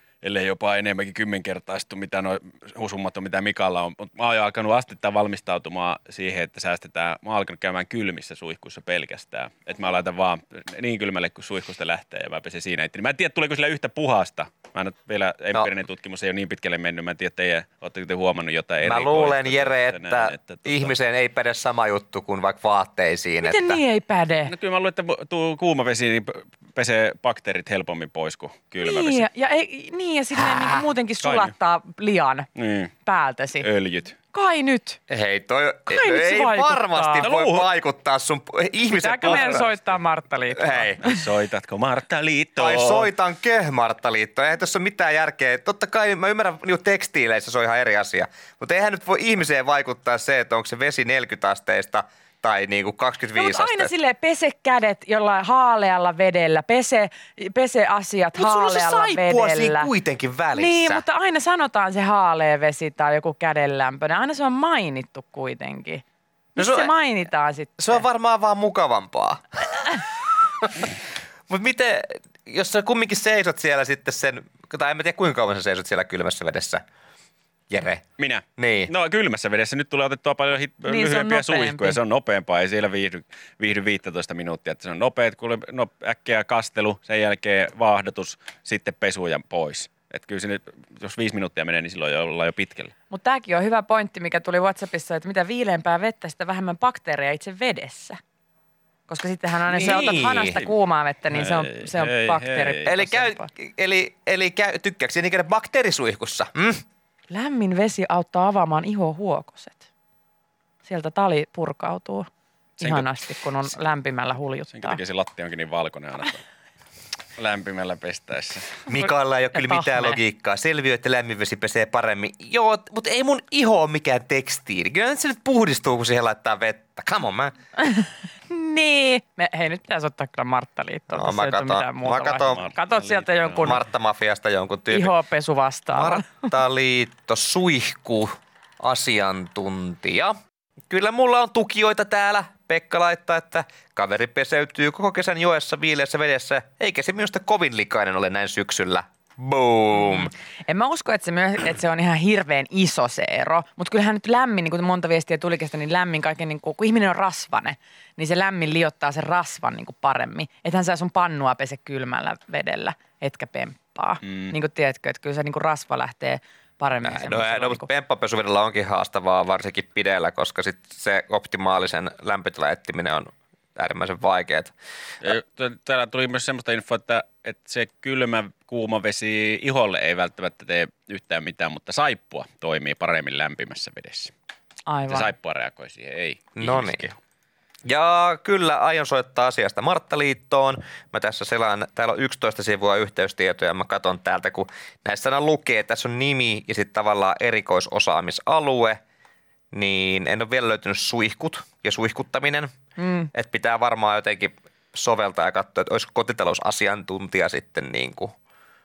Ellei jopa enemmänkin kymmenkertaistu, mitä noi summat on, mitä Mikalla on. Mut mä oon jo alkanut asteittain valmistautumaan siihen, että säästetään. Mä oon alkanut käymään kylmissä suihkuissa pelkästään. Että mä laitan vaan niin kylmälle, kun suihkusta lähtee ja mä pesen siinä. itteni. Mä en tiedä, tuleeko sillä yhtä puhasta. Mä en ole vielä, No. empiirinen tutkimus ei ole niin pitkälle mennyt. Mä en tiedä, teidän, ootteko te huomannut jotain Mä erikoista luulen, tässä Jere, että, näin, tota- ihmiseen ei päde sama juttu kuin vaikka vaatteisiin. Miten että, niin ei päde? No kyllä mä luulen, että mu- tuu kuuma vesi, niin p- pesee bakteerit helpommin pois kuin kylmä Niin, vesi. ja, ja, ei, niin, ja silleen niin muutenkin Kai nyt. sulattaa lian Mm. Niin, päältäsi. Eh. öljyt. Kai nyt. Hei, toi Kai ei, nyt se ei vaikuttaa. varmasti No voi luuhu- vaikuttaa sun pu- ihmisen Pitääkö meidän puhe- soittaa Martta Liittoa? Hei. Soitatko Martta Liittoon? Tai soitan kehmarttaliittoon. Eihän tässä ole mitään järkeä. Totta kai mä ymmärrän, niin tekstiileissä se on ihan eri asia. Mutta eihän nyt voi ihmiseen vaikuttaa se, että onko se vesi 40 asteista tai niinku No, 25 mutta aina asteista. silleen pese kädet jollain haalealla vedellä, pese, pese asiat Mut sulla on se haalealla saippua siinä vedellä. kuitenkin välissä. Niin, mutta aina sanotaan se haalea vesi tai joku kädenlämpöinen. Aina se on mainittu kuitenkin. No se se, se on- mainitaan sitten? Se on varmaan vaan mukavampaa. Mutta miten, jos sä kumminkin seisot siellä sitten sen, tai en mä tiedä kuinka kauan sä seisot siellä kylmässä vedessä, Jere. Minä? Niin. No kylmässä vedessä nyt tulee otettua paljon hit- Niin, se on niin, lyhyempiä nopeampi. suihkuja. Se on nopeampaa, ei siellä viihdy, viihdy 15 minuuttia. Että se on nopeet, kuule, no, äkkiä kastelu, sen jälkeen vaahdotus, sitten pesu ja pois. Että kyllä sinne, jos viisi minuuttia menee, niin silloin jo ollaan jo pitkällä. Mutta tämäkin on hyvä pointti, mikä tuli Whatsappissa, että mitä viileämpää vettä, sitä vähemmän bakteereja itse vedessä. Koska sittenhän aina niin. sä otat Niin. hanasta kuumaa vettä, niin se on, Hei, se on hei, bakteeri. hei. Eli, käy, eli, eli käy, tykkääkö sinä käydä bakteerisuihkussa? Mm? Lämmin vesi auttaa avaamaan ihohuokoset. Sieltä tali purkautuu Senkö- ihanasti, kun on lämpimällä Senkin huljuttaa. takia se lattia onkin niin valkoinen aina tuolla lämpimällä pestäessä. Mikaella ei ole Ja kyllä mitään tahmea. logiikkaa. Selviö, että lämmin vesi pesee paremmin. Joo, mutta ei mun iho ole mikään tekstiili. Kyllä nyt se nyt puhdistuu, kun siihen laittaa vettä. Come on, mä. Niin. Me, hei, nyt pitäisi ottaa kyllä Martta Liittoon. No, No, mä mä katon- mitään muuta mä katon- vaihtoehtoa. Katot sieltä jonkun Martta Mafiasta jonkun tyypin. ihopesu vastaan. Marttaliitto, suihku, asiantuntija. Kyllä mulla on tukijoita täällä. Pekka laittaa, että kaveri peseytyy koko kesän joessa viileässä vedessä, eikä se minusta kovin likainen ole näin syksyllä. Boom! En mä usko, että se, myös, että se on ihan hirveän iso se ero, mutta kyllähän nyt lämmin, niin kuin monta viestiä tuli kestä, niin lämmin kaiken, niin kuin, kun ihminen on rasvane, niin se lämmin liottaa sen rasvan niin kuin paremmin. Ethän sä sun pannua pese kylmällä vedellä, etkä pemppaa. Mm. Niin kuin tiedätkö, että kyllä se niin kuin rasva lähtee paremmin. No, semmoisella no niin mutta kuin- pemppapesuvedellä onkin haastavaa, varsinkin pidellä, koska sit se optimaalisen lämpötilan etsiminen on äärimmäisen vaikeaa. Ja t- Täällä tuli myös semmoista infoa, että, että se kylmä kuuma vesi iholle ei välttämättä tee yhtään mitään, mutta saippua toimii paremmin lämpimässä vedessä. Se Aivan. saippua reagoi siihen, ei No niin. ihmiskeho. Ja kyllä aion soittaa asiasta Marttaliittoon. Mä tässä selaan, täällä on 11 sivua yhteystietoja. Mä katson täältä, kun näissä aina lukee, että tässä on nimi ja sitten tavallaan erikoisosaamisalue. Niin en ole vielä löytynyt suihkut ja suihkuttaminen. Mm. Että pitää varmaan jotenkin soveltaa ja katsoa, että olisiko kotitalousasiantuntija sitten niin kuin